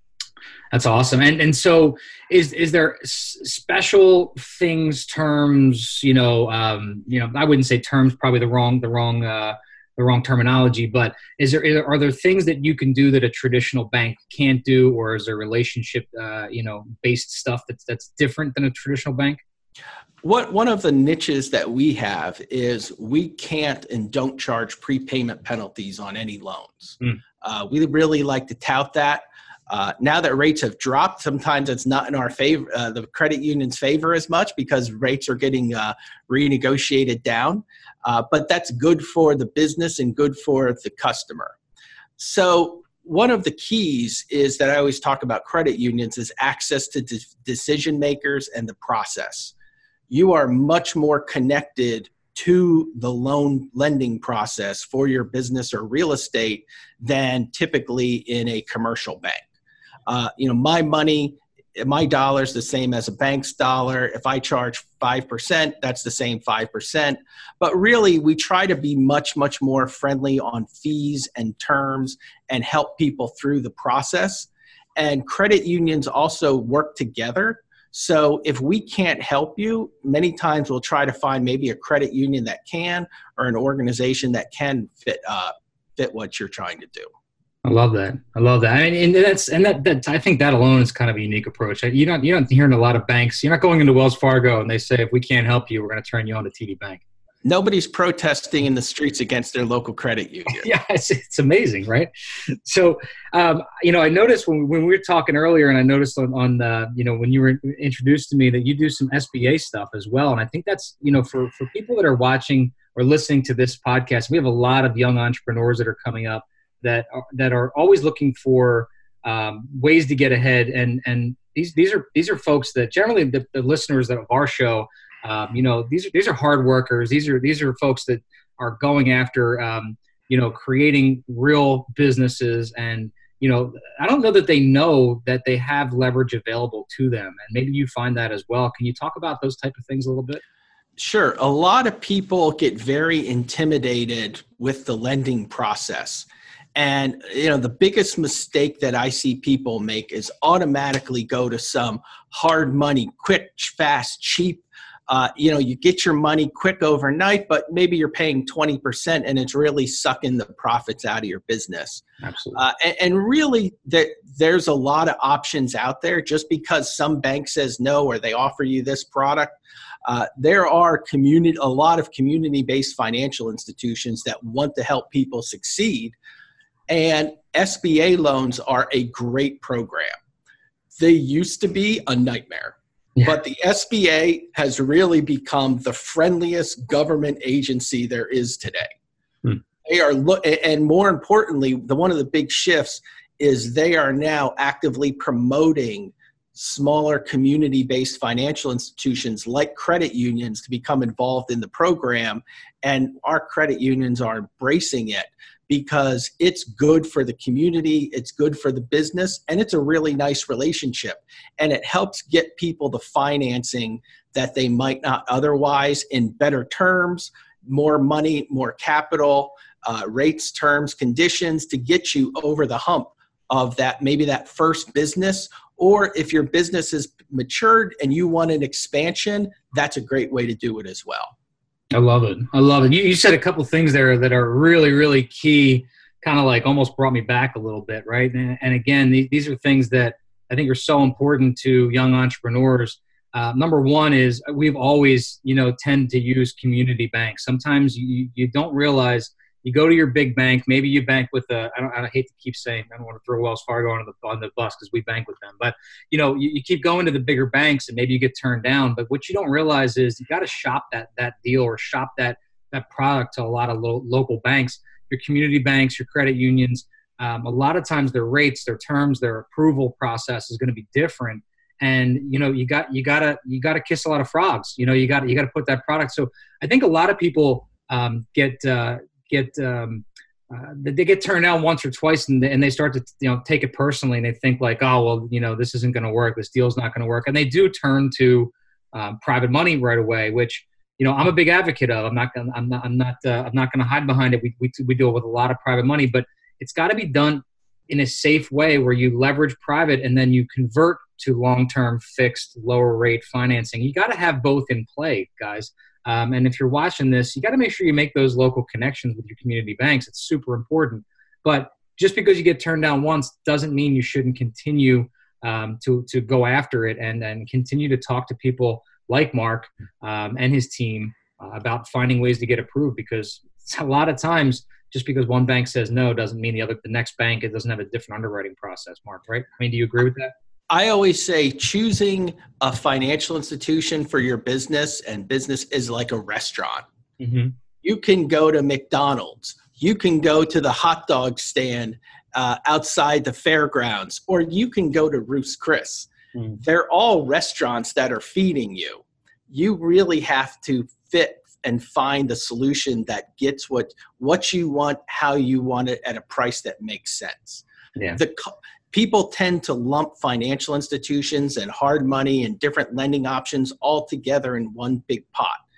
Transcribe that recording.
That's awesome. And and so is is there special things, terms? You know, um, you know, I wouldn't say terms. Probably the wrong the wrong uh, the wrong terminology. But is there are there things that you can do that a traditional bank can't do, or is there relationship uh, you know based stuff that's that's different than a traditional bank? What one of the niches that we have is we can't and don't charge prepayment penalties on any loans. Mm. Uh, we really like to tout that. Uh, now that rates have dropped, sometimes it's not in our favor, uh, the credit union's favor as much because rates are getting uh, renegotiated down. Uh, but that's good for the business and good for the customer. So, one of the keys is that I always talk about credit unions is access to de- decision makers and the process. You are much more connected to the loan lending process for your business or real estate than typically in a commercial bank uh, you know, my money, my dollar is the same as a bank's dollar. If I charge 5%, that's the same 5%. But really, we try to be much, much more friendly on fees and terms and help people through the process. And credit unions also work together. So if we can't help you, many times we'll try to find maybe a credit union that can or an organization that can fit uh, fit what you're trying to do. I love that. I love that. I mean, and that's and that, that I think that alone is kind of a unique approach. You're not you're not hearing a lot of banks. You're not going into Wells Fargo and they say if we can't help you, we're going to turn you on to TD Bank. Nobody's protesting in the streets against their local credit union. yeah, it's, it's amazing, right? So, um, you know, I noticed when, when we were talking earlier, and I noticed on, on uh, you know, when you were introduced to me that you do some SBA stuff as well. And I think that's, you know, for, for people that are watching or listening to this podcast, we have a lot of young entrepreneurs that are coming up that are, that are always looking for um, ways to get ahead. And and these these are these are folks that generally the, the listeners of our show, um, you know, these are these are hard workers. These are these are folks that are going after um, you know creating real businesses and you know, I don't know that they know that they have leverage available to them. And maybe you find that as well. Can you talk about those type of things a little bit? Sure. A lot of people get very intimidated with the lending process. And you know, the biggest mistake that I see people make is automatically go to some hard money, quick, fast, cheap uh, you know you get your money quick overnight but maybe you're paying 20% and it's really sucking the profits out of your business. Absolutely. Uh, and, and, really that there's a lot of options out there. Just because some bank says no or they offer you this product uh, there are community a lot of community based financial institutions that want to help people succeed and sba loans are a great program they used to be a nightmare yeah. But the SBA has really become the friendliest government agency there is today. Hmm. They are look, and more importantly, the one of the big shifts is they are now actively promoting smaller community-based financial institutions like credit unions to become involved in the program and our credit unions are embracing it because it's good for the community, it's good for the business, and it's a really nice relationship. And it helps get people the financing that they might not otherwise in better terms, more money, more capital, uh, rates, terms, conditions to get you over the hump of that maybe that first business or if your business is matured and you want an expansion that's a great way to do it as well I love it. I love it. You, you said a couple things there that are really, really key, kind of like almost brought me back a little bit, right? And, and again, these, these are things that I think are so important to young entrepreneurs. Uh, number one is we've always, you know, tend to use community banks. Sometimes you, you don't realize – you go to your big bank. Maybe you bank with a. I don't. I hate to keep saying. I don't want to throw Wells Fargo on the on the bus because we bank with them. But you know, you, you, keep going to the bigger banks, and maybe you get turned down. But what you don't realize is you got to shop that that deal or shop that that product to a lot of lo- local banks, your community banks, your credit unions. Um, a lot of times, their rates, their terms, their approval process is going to be different and you know you got you gotta you gotta kiss a lot of frogs you know you got you gotta put that product so i think a lot of people um, get uh, get um, uh, they get turned down once or twice and, and they start to you know take it personally and they think like oh well you know this isn't going to work. This deal's not going to work. And they do turn to um, private money right away which you know i'm a big advocate of. I'm not gonna i'm not i'm not uh, i'm not going to hide behind it. We, we, we deal with a lot of private money but it's got to be done in a safe way where you leverage private and then you convert to long-term fixed lower rate financing. You got to have both in play guys um, and if you're watching this, you got to make sure you make those local connections with your community banks. It's super important. But just because you get turned down once doesn't mean you shouldn't continue um, to, to go after it and, and continue to talk to people like Mark um, and his team uh, about finding ways to get approved because a lot of times just because one bank says no doesn't mean the other the next bank it doesn't have a different underwriting process mark right i mean do you agree with that I always say choosing a financial institution for your business and business is like a restaurant. Mm-hmm. You can go to McDonald's, you can go to the hot dog stand uh, outside the fairgrounds, or you can go to Ruth's Chris. Mm-hmm. They're all restaurants that are feeding you. You really have to fit and find the solution that gets what what you want, how you want it, at a price that makes sense. Yeah. The people tend to lump financial institutions and hard money and different lending options all together in one big pot.